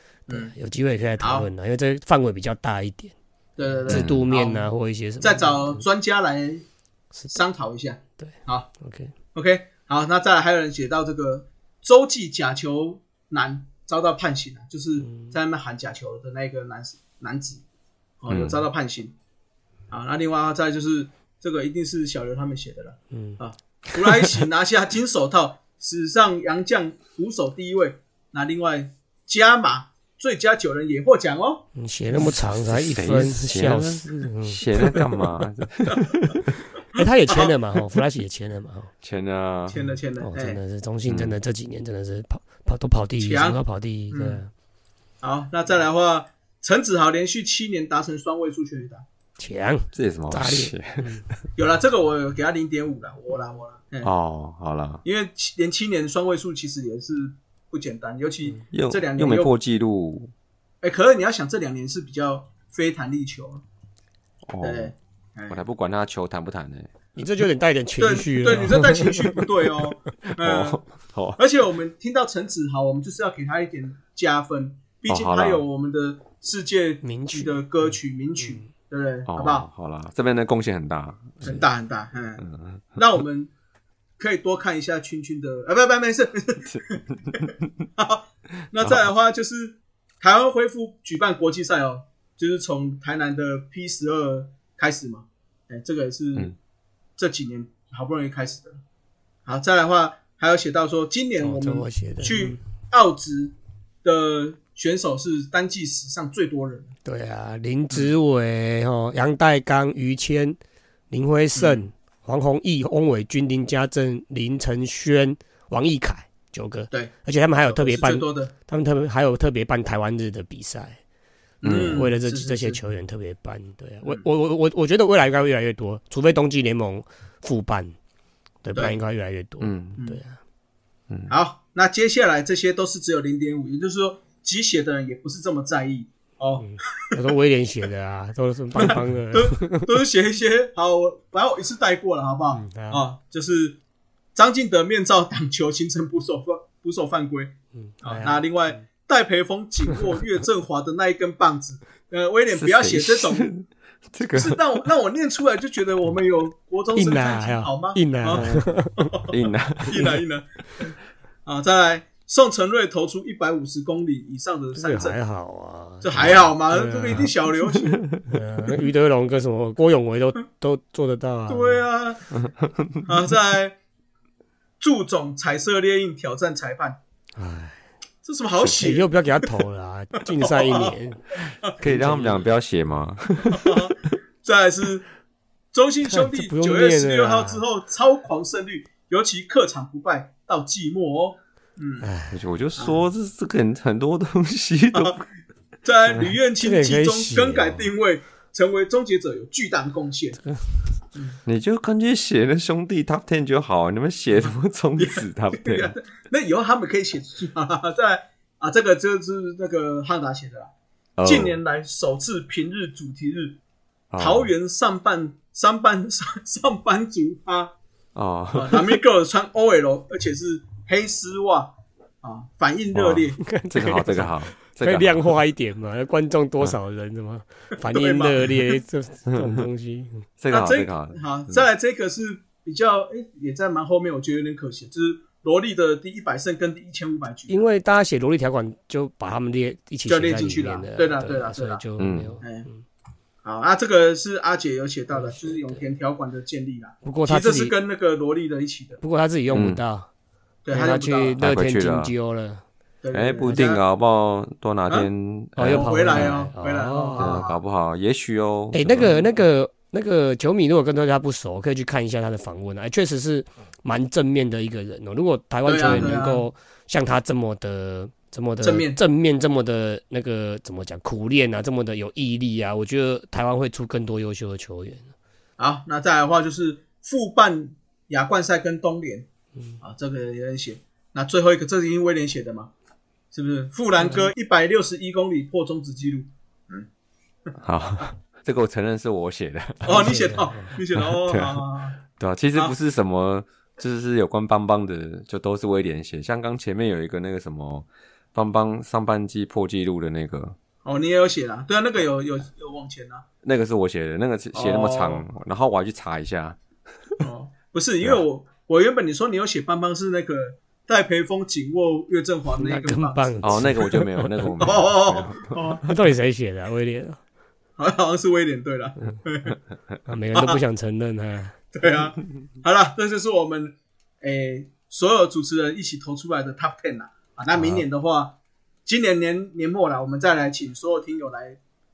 对，嗯有机会也可以来讨论啦，啊因为这范围比较大一点，对对对制，度面啊，嗯好或一些什么的。再找专家来是商讨一下。对，好 OK， ，OK，好，那再来还有人写到这个洲际假球男遭到判刑了，啊就是嗯在那边喊假球的那个男子男子，哦，嗯有遭到判刑。啊，那另外再来就是这个一定是小刘他们写的啊了嗯，弗莱奇拿下金手套，史上洋将鼓手第一位。那另外加码最佳九人也获奖哦。你嗯写那么长才一 谁分，写笑到死！嗯写那干嘛？哎，他也签了嘛，哦，Flash 也签了嘛，哦钱啊，签了签了，哦，哎、真的是中信，真的这几年真的是跑跑都跑第一，强嗯什么都跑第一，对啊，好，那再来的话，陈子豪连续七年达成双位数全垒打，强，这有什么好炸裂 写？有了这个我有给他零点五了，我啦我啦，哎、哦，好啦，因为七连七年双位数其实也是不简单，尤其又这两又年没又破纪录哎、可是你要想这两年是比较非弹力球，哦，对，我才不管他球弹不弹呢。你这就有点带一点情对啊绪了。对，你这带情绪不对哦， 嗯、哦哦，而且我们听到陈子豪，我们就是要给他一点加分，毕竟哦好啦他有我们的世界名级曲的歌曲名曲，对不对？哦好不好？好啦，这边的贡献很大。很大很大，嗯，那我们可以多看一下圈圈的，啊，不不，没 事。没事好，那再来的话就是台湾恢复举办国际赛哦，就是从台南的 P 十二开始嘛，哎，这个也是嗯这几年好不容易开始的。好，再来的话还有写到说，今年哦我这们我写的去澳职的选手是单季史上最多人，对啊，林子伟、嗯哦，杨代刚、于谦、林嗯辉胜、黄宏毅、翁伟君、林家正、林承轩、王义凯，九个，对，而且他们还有哦特别是办最，多的，他们特别还有特别办台湾日的比赛，嗯为了这是是这些是嗯球员特别办，对啊，我我我我我觉得未来应该会越来越多，除非冬季联盟复办，对，不然对应该越来越多，嗯，对啊，好，那接下来这些都是只有零点五，也就是说，集血的人也不是这么在意哦，有时候威廉写的啊，都是棒棒的， 都是写一些好，我反正我一次带过了，好不好？嗯啊、啊，就是张敬德面罩挡球，形成捕手犯捕手犯规嗯，啊、哎呀那另外，戴培峰紧握岳振华的那一根棒 子，呃，威廉不要写这种， 这个不是让我让我念出来就觉得我们有国中生硬看啊，起还来有好吗？硬啊啊，硬啊， 一来一来，啊，再来，宋承瑞投出一百五十公里以上的这个三振，还好啊， 这还好嘛？对啊这个一定小流 行，对啊，那于德龙跟什么郭永 维都都做得到啊，对啊，啊，再来，祝总彩色猎印挑战裁判，哎，这什么好哎写？又不要给他投了 啊，禁赛一年，哦可以让他们俩不要写吗？ 再来是中信兄弟这不用九月十念了六啦号之后超狂胜率，尤其客场不败到季末哦。而且我就嗯说这这个很很多东西都 在吕彦这青个也可季以中写更改哦定位，成为终结者有巨大的贡献。你就干脆写那兄弟 Top Ten 就好，你们写什 么种子 Top 对呀 Ten？，那以后他们可以写出去 啊。再来啊，这个就是那个汉达写的啦。哦近年来首次平日主题日，哦桃园上半上半 上上班族啊，哦，啊，Amigo 穿 OL，而且是黑丝袜啊，反应热烈。这个好，这个 好，这可个以好量化一点嘛？观众多少人什 么反应热烈，这这种东西，这个那啊好，这这个好，嗯好，再来这个是比较诶、也在蛮后面，我觉得有点可惜，就是罗莉的第一百胜跟第一千五百局。因为大家写萝莉条款就把他们列一起就写列在进去里了面的，对啦对对啦对所啦以就嗯嗯没有。哎、好啊，这个是阿姐有写到的，就是永田条款的建立啦。不过其他实这自是己，跟那个罗莉的一起的，不过他自己用不到，对，因为他哎他就去不到了乐他回天去金了啊鸠了，对对哎，对不定人家啊，好不好？多哪天哦，哎又哦跑回来哦哦，回来哦呃搞不好，也许哦。哎、那个、那个、那个球迷，如果跟大家不熟，可以去看一下他的访问啊，哎确实是蛮正面的一个人哦。如果台湾对球啊员对能啊够像他这么的、这么的正面正面、这么的那个怎么讲苦练啊，这么的有毅力啊，我觉得台湾会出更多优秀的球员。好，那再来的话就是复办亚冠赛跟东联，嗯啊，这个有人写。那最后一个，这是因为威廉写的嘛？是不是？富兰嗯哥一百六十一公里破中止纪录。好，这个我承认是我写的，哦，你写的，哦你写的哦。嗯 对好啊好好对吧？其实啊好不是什么，就是有关邦邦的，就都是威廉写。像刚前面有一个那个什么邦邦上半季破纪录的那个，哦，你也有写啦。对啊，那个有有有往前啊啦。那个是我写的，那个是写那么长，哦然后我还去查一下。哦，不是，啊因为我我原本你说你有写邦邦是那个戴培峰紧握岳振华的那那一根更棒棒子。！ 哦，那个我就没有，那个我没哦有。哦哦哦，那到底谁写的、啊？威廉好像好像是威廉对了。啊，每个人都不想承认啊。对啊，好了，这就是我们诶、所有主持人一起投出来的 Top Ten 啦。啊，那明年的话，今年年年末啦，我们再来请所有听友来